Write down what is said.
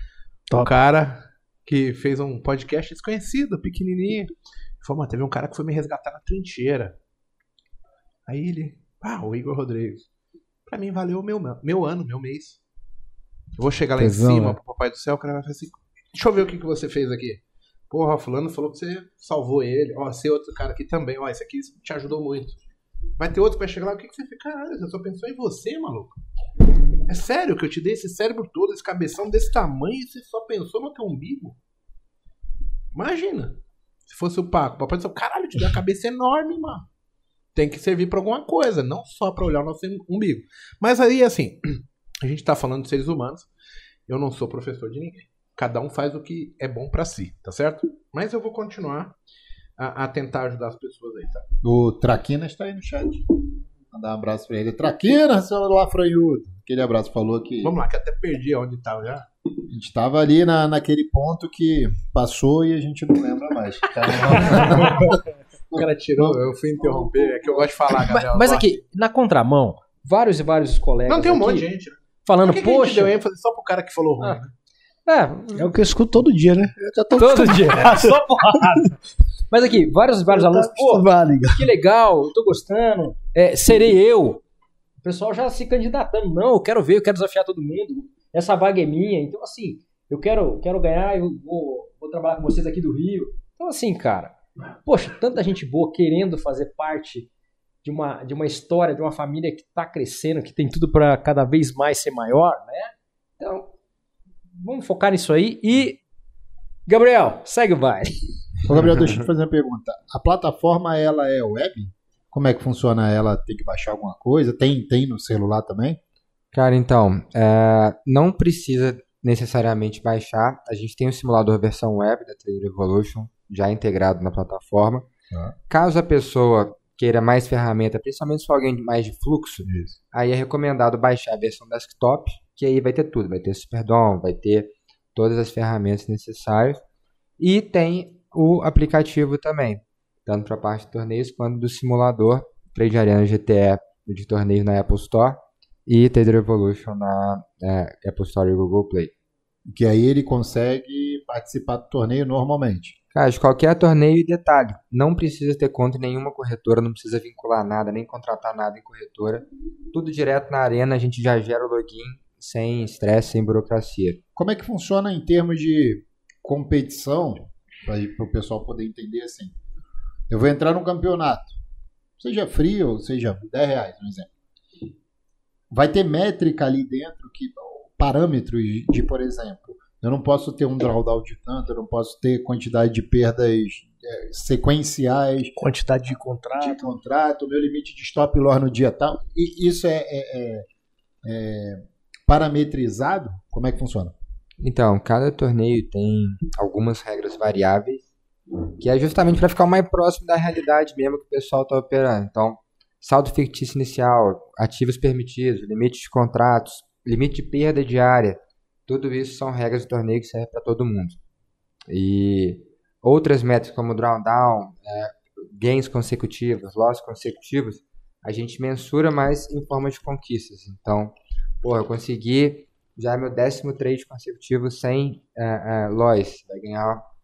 O cara que fez um podcast desconhecido, pequenininho. Falou, mano, teve um cara que foi me resgatar na trincheira. Aí ele, ah, o Igor Rodrigues. Pra mim valeu meu, meu ano, meu mês. Eu vou chegar lá Tesão, em cima, né? pro Papai do Céu, o cara vai falar assim: Deixa eu ver o que, que você fez aqui. Porra, fulano falou que você salvou ele. Ó, esse outro cara aqui também. Ó, esse aqui te ajudou muito. Vai ter outro que vai chegar lá, o que, que você fez? Caralho, você só pensou em você, maluco. É sério que eu te dei esse cérebro todo, esse cabeção desse tamanho e você só pensou no teu umbigo? Imagina. Se fosse o Paco, o papai disse, caralho, te deu a cabeça enorme, mano. Tem que servir para alguma coisa, não só para olhar o nosso umbigo. Mas aí, assim, a gente tá falando de seres humanos. Eu não sou professor de ninguém. Cada um faz o que é bom para si, tá certo? Mas eu vou continuar a, a, tentar ajudar as pessoas aí, tá? O Traquina está aí no chat. Mandar um abraço pra ele. Traquina, seu lafranhudo. Aquele abraço falou que. Vamos lá, que até perdi onde tava já. A gente tava ali na, naquele ponto que passou e a gente não lembra mais. o cara tirou, eu fui interromper, é que eu gosto de falar, Gabriel. Mas, mas aqui, na contramão, vários e vários colegas. Não, tem um monte de gente, né? Falando, que poxa. Que deu ênfase só pro cara que falou ruim. Ah. Né? É, é o que eu escuto todo dia, né? todo dia. só porrada. Mas aqui, vários, vários alunos. Pô, que legal, eu tô gostando. É, serei eu. O pessoal já se candidatando. Não, eu quero ver, eu quero desafiar todo mundo. Essa vaga é minha. Então, assim, eu quero, quero ganhar, eu vou, vou trabalhar com vocês aqui do Rio. Então, assim, cara, poxa, tanta gente boa querendo fazer parte de uma, de uma história, de uma família que está crescendo, que tem tudo para cada vez mais ser maior, né? Então, vamos focar nisso aí. E, Gabriel, segue o baile. Ô, Gabriel, deixa eu te fazer uma pergunta. A plataforma, ela é web? Como é que funciona ela? Tem que baixar alguma coisa? Tem, tem no celular também? Cara, então, é, não precisa necessariamente baixar. A gente tem o simulador versão web da Trader Evolution já integrado na plataforma. Ah. Caso a pessoa queira mais ferramenta, principalmente se for alguém mais de fluxo, Isso. aí é recomendado baixar a versão desktop, que aí vai ter tudo, vai ter Superdom, vai ter todas as ferramentas necessárias. E tem o aplicativo também, tanto para a parte de torneios quanto do simulador Trade Arena GTE de torneio na Apple Store e Trader Evolution na é, Apple Store e Google Play. Que aí ele consegue participar do torneio normalmente. Cara, de qualquer torneio e detalhe, não precisa ter conta em nenhuma corretora, não precisa vincular nada, nem contratar nada em corretora. Tudo direto na arena, a gente já gera o login sem estresse, sem burocracia. Como é que funciona em termos de competição, para o pessoal poder entender assim? Eu vou entrar num campeonato, seja frio ou seja 10 reais, por exemplo. Vai ter métrica ali dentro, que parâmetros de, por exemplo, eu não posso ter um drawdown de tanto, eu não posso ter quantidade de perdas é, sequenciais. Quantidade de contrato. De contrato, meu limite de stop loss no dia tal. E isso é, é, é, é parametrizado? Como é que funciona? Então, cada torneio tem algumas regras variáveis, que é justamente para ficar mais próximo da realidade mesmo que o pessoal está operando. Então, saldo fictício inicial, ativos permitidos, limite de contratos, limite de perda diária, tudo isso são regras do torneio que servem para todo mundo. E outras métricas como drawdown, é, gains consecutivos, losses consecutivos, a gente mensura mais em forma de conquistas. Então, pô, eu consegui já é meu décimo trade consecutivo sem é, é, vai ganhar